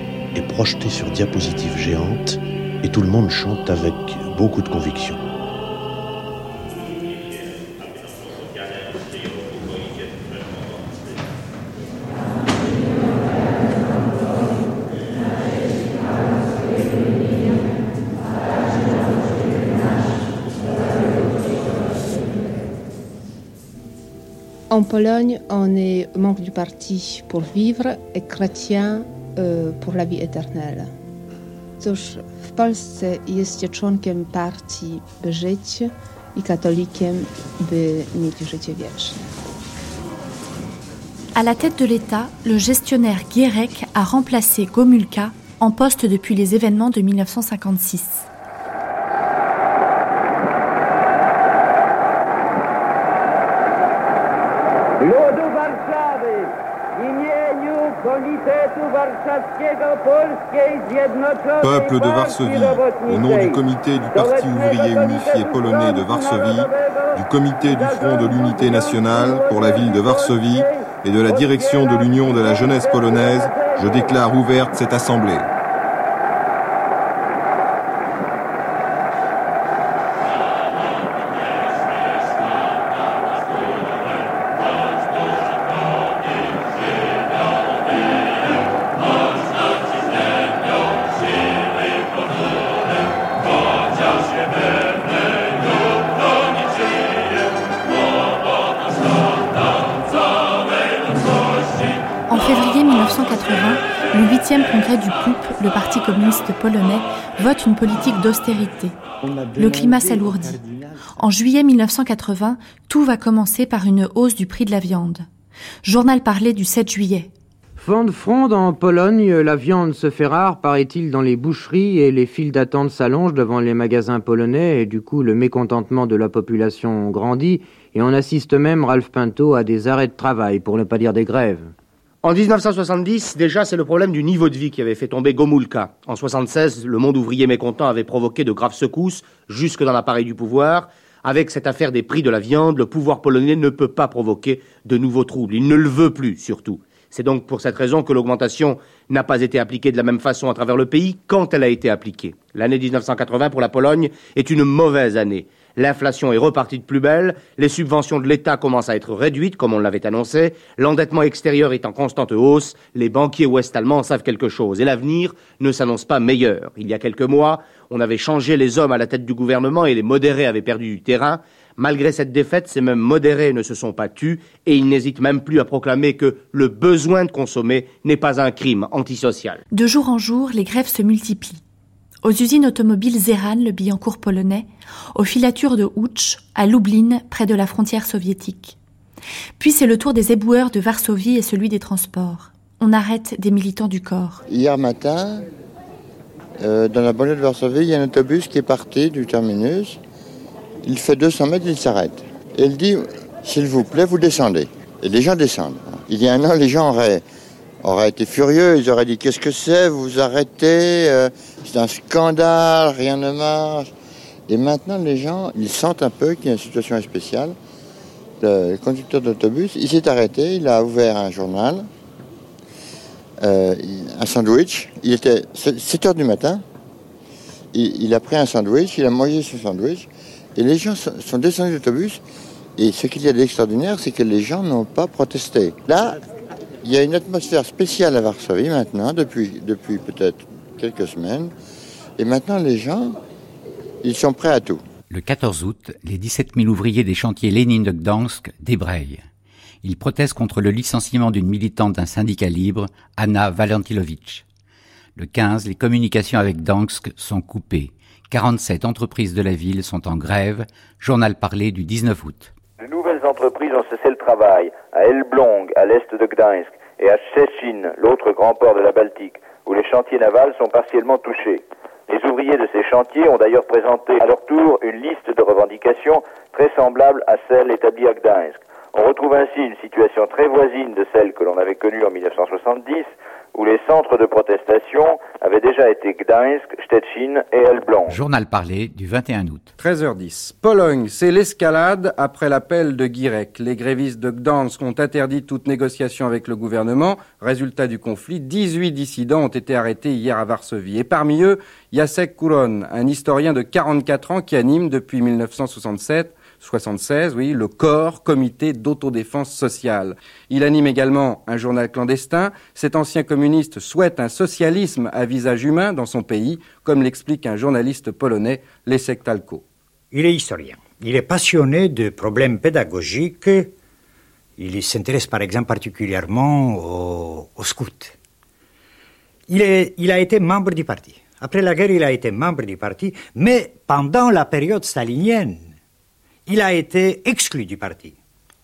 est projeté sur diapositive géante et tout le monde chante avec beaucoup de conviction. Pologne, on est membre du parti pour vivre et chrétien euh, pour la vie éternelle. Cóż, w Polsce jesteście członkiem partii by żyć i katolikiem by mieć życie wieczne. À la tête de l'État, le gestionnaire Gierek a remplacé Gomulka en poste depuis les événements de 1956. Peuple de Varsovie, au nom du comité du Parti ouvrier unifié polonais de Varsovie, du comité du Front de l'unité nationale pour la ville de Varsovie et de la direction de l'Union de la jeunesse polonaise, je déclare ouverte cette assemblée. Le Parti communiste polonais vote une politique d'austérité. Le climat s'alourdit. En juillet 1980, tout va commencer par une hausse du prix de la viande. Journal parlé du 7 juillet. De fronde en Pologne, la viande se fait rare, paraît-il, dans les boucheries et les files d'attente s'allongent devant les magasins polonais et du coup le mécontentement de la population grandit et on assiste même, Ralph Pinto, à des arrêts de travail, pour ne pas dire des grèves. En 1970, déjà, c'est le problème du niveau de vie qui avait fait tomber Gomulka. En 76, le monde ouvrier mécontent avait provoqué de graves secousses jusque dans l'appareil du pouvoir. Avec cette affaire des prix de la viande, le pouvoir polonais ne peut pas provoquer de nouveaux troubles. Il ne le veut plus, surtout. C'est donc pour cette raison que l'augmentation n'a pas été appliquée de la même façon à travers le pays quand elle a été appliquée. L'année 1980 pour la Pologne est une mauvaise année. L'inflation est repartie de plus belle, les subventions de l'État commencent à être réduites, comme on l'avait annoncé, l'endettement extérieur est en constante hausse, les banquiers ouest-allemands savent quelque chose, et l'avenir ne s'annonce pas meilleur. Il y a quelques mois, on avait changé les hommes à la tête du gouvernement et les modérés avaient perdu du terrain. Malgré cette défaite, ces mêmes modérés ne se sont pas tus et ils n'hésitent même plus à proclamer que le besoin de consommer n'est pas un crime antisocial. De jour en jour, les grèves se multiplient aux usines automobiles Zeran, le Billancourt polonais, aux filatures de Houch, à Lublin, près de la frontière soviétique. Puis c'est le tour des éboueurs de Varsovie et celui des transports. On arrête des militants du corps. Hier matin, euh, dans la banlieue de Varsovie, il y a un autobus qui est parti du terminus. Il fait 200 mètres, il s'arrête. Et il dit, s'il vous plaît, vous descendez. Et les gens descendent. Il y a un an, les gens auraient été furieux. Ils auraient dit Qu'est-ce que c'est? Vous vous arrêtez euh, C'est un scandale, rien ne marche. Et maintenant, les gens, ils sentent un peu qu'il y a une situation spéciale. Le conducteur d'autobus, il s'est arrêté, il a ouvert un journal, euh, un sandwich. Il était 7 heures du matin. Il, a pris un sandwich, il a mangé ce sandwich. Et les gens sont descendus de l'autobus. Et ce qu'il y a d'extraordinaire, c'est que les gens n'ont pas protesté. Là, il y a une atmosphère spéciale à Varsovie maintenant, depuis, depuis peut-être quelques semaines. Et maintenant, les gens, ils sont prêts à tout. Le 14 août, les 17 000 ouvriers des chantiers Lénine de Gdansk débrayent. Ils protestent contre le licenciement d'une militante d'un syndicat libre, Anna Valentilovitch. Le 15, les communications avec Gdansk sont coupées. 47 entreprises de la ville sont en grève. Journal parlé du 19 août. De nouvelles entreprises ont cessé le travail à Elbląg, à l'est de Gdańsk, et à Szczecin, l'autre grand port de la Baltique, où les chantiers navals sont partiellement touchés. Les ouvriers de ces chantiers ont d'ailleurs présenté à leur tour une liste de revendications très semblable à celle établie à Gdańsk. On retrouve ainsi une situation très voisine de celle que l'on avait connue en 1970, où les centres de protestation avaient déjà été Gdańsk, Stettin et Elbląg. Journal parlé du 21 août. 13h10. Pologne, c'est l'escalade après l'appel de Girek. Les grévistes de Gdansk ont interdit toute négociation avec le gouvernement. Résultat du conflit, 18 dissidents ont été arrêtés hier à Varsovie. Et parmi eux, Jacek Kuron, un historien de 44 ans qui anime depuis 1967 76, oui, le corps comité d'autodéfense sociale. Il anime également un journal clandestin. Cet ancien communiste souhaite un socialisme à visage humain dans son pays, comme l'explique un journaliste polonais, Leszek Talko. Il est historien. Il est passionné de problèmes pédagogiques. Il s'intéresse par exemple particulièrement aux, scouts. Il, a été membre du parti. Après la guerre, il a été membre du parti, mais pendant la période stalinienne, il a été exclu du parti.